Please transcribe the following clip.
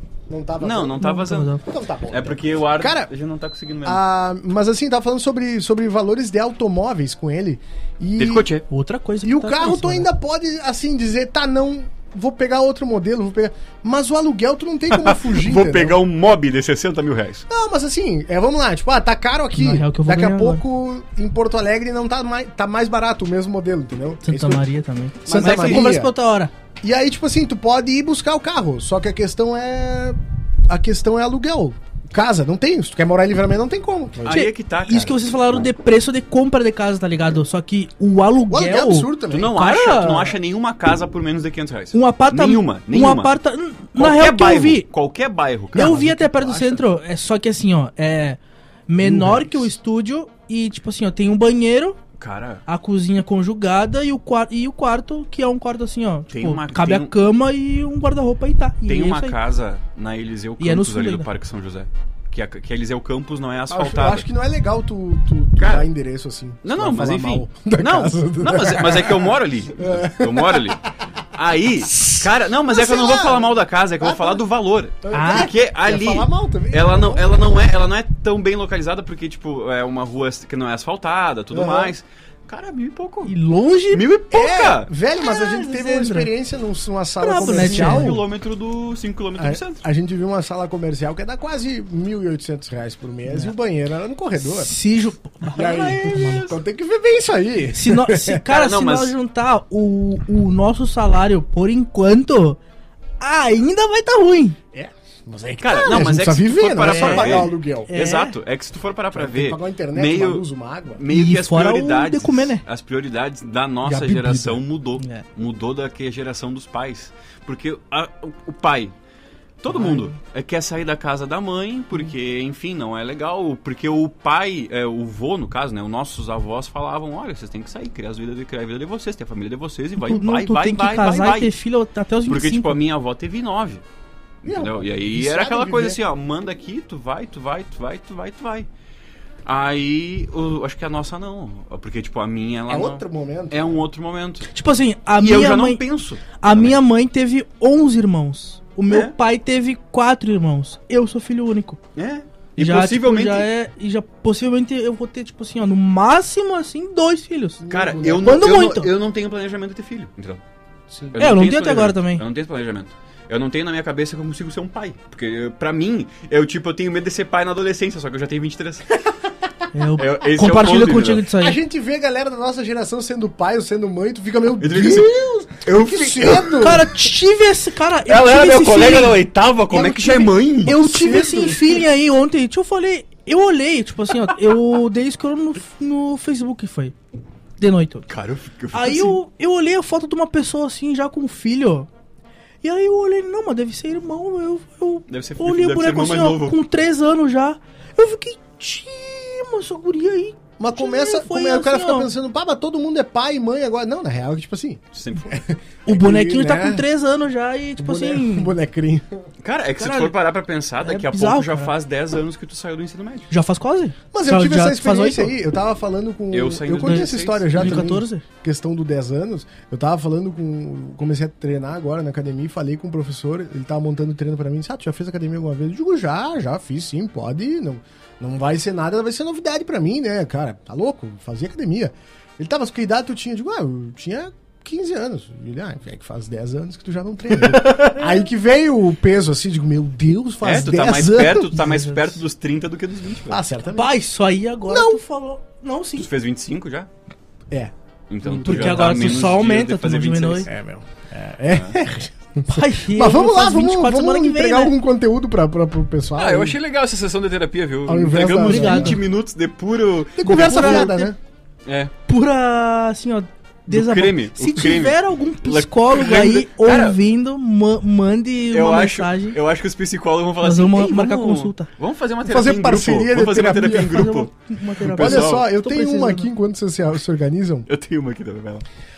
Não tava. não, não tá Não vazando. Então tá bom. É porque o ar Cara, a gente não tá conseguindo mesmo. Ah, mas assim, tava falando sobre, sobre valores de automóveis com ele. E, Teve coche. Outra coisa e que o tá carro tu caríssimo, ainda pode, assim, dizer, tá, não, vou pegar outro modelo, vou pegar. Mas o aluguel tu não tem como fugir. entendeu? um mob de 60 mil reais. Não, mas assim, é, vamos lá, tipo, ah, tá caro aqui. Na real que eu vou Daqui a ganhar pouco em Porto Alegre não tá mais, tá mais barato o mesmo modelo, entendeu? É isso Santa que eu- Maria também. Santa Mas é que Maria. eu converso pra outra hora. E aí, tipo assim, tu pode ir buscar o carro, só que a questão é. A questão é aluguel. Casa, não tem. Se tu quer morar em livramento, não tem como. Aí é que tá, cara. Isso que vocês falaram de preço de compra de casa, tá ligado? Só que o aluguel. O aluguel é absurdo também. Tu não, Cara- acha, tu não acha nenhuma casa por menos de 500 reais. Um apartamento. Nenhuma, nenhuma. Um aparta... Na real que eu bairro, vi. Qualquer bairro, cara. Eu né? vi até perto do centro, é só que assim, ó, é menor que o estúdio e tipo assim, ó, tem um banheiro, Cara, a cozinha conjugada e o quarto e o quarto que é um quarto assim, ó, Tem tipo, uma- cabe tem a um- cama e um guarda-roupa e tá. E tem é uma isso aí. casa na Eliseu E é no Campos sul ali do ainda. Parque São José. Que é a, que a Eliseu Campos não é Acho- eu asfaltada. acho que não é legal tu, tu, tu Cara- dar endereço assim. Não, Tu não, vai mas falar enfim. mal da Não, casa né? do- É. não mas, é- mas é que eu moro ali. Eu moro ali. Aí, cara, não, mas é que eu não vou lá. falar mal da casa, é que eu Ah, vou falar tá. do valor. É Ah, porque ali falar mal também. ela não, ela não é, ela não é tão bem localizada porque tipo é uma rua que não é asfaltada, tudo Aham. mais. Cara, mil e pouco. E longe Mil e É, pouca. velho, mas a Caralho, gente teve uma Sandra. experiência num- numa sala Brabo, né, comercial. Um quilômetro do 5 É. quilômetros do centro. a, a gente viu uma sala comercial que dá quase 1.800 reais por mês e o banheiro era no corredor. se ju- E aí, então tem que viver isso aí. se nó- se- cara, Cara, é não, se mas- nós juntar o, o nosso salário por enquanto ainda vai tá ruim. É, mas é que Cara, tá, não, né? mas a é gente que precisa se tu viver, for não é parar só pra pagar o ver. aluguel. É. Exato, é que se tu for parar pra Tem que ver, pagar uma internet, meio uma luz, uma água. meio E que as fora o prioridades, de comer, né? as prioridades da E a nossa bebida. geração mudou, É. mudou da que a geração dos pais, porque a- o, o pai Todo mundo é, quer sair da casa da mãe, porque, enfim, não é legal. Porque o pai, é, o vô, no caso, né? Os nossos avós falavam: olha, vocês têm que sair, criar, as vidas de, criar a vida de vocês, ter a família de vocês, e vai, tu não, vai, tu vai, tem que vai, vai, casar vai. e ter filho até os 25. Porque, tipo, a minha avó teve nove. E, é Entendeu? ó, E aí viciado era em aquela coisa viver. assim, ó, manda aqui, tu vai, tu vai, tu vai, tu vai, tu vai. Aí, o- acho que a nossa não. Porque, tipo, a minha, ela É não- outro momento. É um outro momento. Tipo assim, a e minha eu já mãe não penso. A minha mãe teve 11 irmãos. O meu É. pai teve 4 irmãos. Eu sou filho único. É. E já, possivelmente... Tipo, já é, e já possivelmente eu vou ter, tipo assim, ó, no máximo, assim, dois filhos. Cara, eu não, um Quando eu, muito. Não, eu não tenho planejamento de ter filho. Então, Sim. É, eu não esse tenho até planejamento. agora também. Eu não tenho esse planejamento. Eu não tenho na minha cabeça que eu consigo ser um pai. Porque, pra mim, eu, tipo, eu tenho medo de ser pai na adolescência, só que eu já tenho 23. Eu Eu- esse é o compartilho ponto, contigo entendeu? disso A aí. gente vê a galera da nossa geração sendo pai ou sendo mãe, tu fica, meu Eu Deus, digo assim, eu que cedo. Cara, tive esse. Cara, eu Ela tive era meu colega da feeling. oitava, como Eu é que já é mãe? Eu tive cedo. esse feeling aí ontem. Tipo, eu falei. Eu olhei, tipo assim, ó. Eu dei scroll no, no Facebook, foi. De noite. Cara, eu fico, eu fico Aí assim. eu, eu olhei a foto de uma pessoa assim, já com um filho. E aí eu olhei, não, mas deve ser irmão. Eu, eu Deve ser- olhei deve o boneco ser irmão assim, mais ó, novo. com 3 anos já. Eu fiquei, tia, mas essa guria aí Mas começa, foi come- o cara assim, fica ó. pensando, pá, mas todo mundo é pai e mãe agora. Não, na real, é que, tipo assim, Sempre foi. O bonequinho tá né? com 3 anos já e, tipo assim, bonecrinho. Cara, é que se Caralho. É tu for parar pra pensar, daqui a bizarro, pouco já cara. faz 10 anos que tu saiu do ensino médio. assim, já faz quase. Mas eu Já- tive já essa faz oito. experiência aí, eu tava falando com... Eu saí em contei 2016, essa história já 2014. também, questão do 10 anos. Eu tava falando com... Comecei a treinar agora na academia e falei com o professor, ele tava montando o treino pra mim, disse, ah, tu já fez academia alguma vez? Eu digo, já, já fiz sim, pode, ir, não, não vai ser nada, vai ser novidade pra mim, né, cara, tá louco, fazia academia. Ele tava, mas que idade tu tinha? Eu digo, ah, eu tinha... 15 anos. Ele, ah, é que faz 10 anos que tu já não treina. Aí que veio o peso assim, digo, meu Deus, faz é, tu 10 tá mais anos. perto, tu tá mais perto dos 30 do que dos 20, velho. Ah, certamente. Pai, isso aí agora Não. tu falou. Não, Tu sim. fez 25 já? É. Então tu Porque já agora tá tu menos só dias de aumenta, tu fazer não diminui. 26. É, meu. É. Pai, Mas vamos lá, vamos, semana vamos que vem, entregar né? algum conteúdo pra, pra, pro pessoal. Ah, eu achei legal essa sessão de terapia, viu? Ao invés Pegamos da- 20 minutos de puro. Tem conversa Decorar- fiada, né? É. Pura, assim, ó, desabafo. creme, Se o creme. tiver algum psicólogo creme aí do- Cara, ouvindo, ma- mande Eu uma acho, mensagem. eu acho que é um os psicólogos vão falar Nós assim: vamos "Ei, marcar consulta." Vamos fazer uma terapia Fazer em parceria grupo. de Vamos fazer uma terapia em terapia. grupo. Fazer uma- uma terapia. Pessoal, Olha só, eu tô tenho uma precisando. aqui enquanto vocês se, se organizam. Eu tenho uma aqui também, vai lá.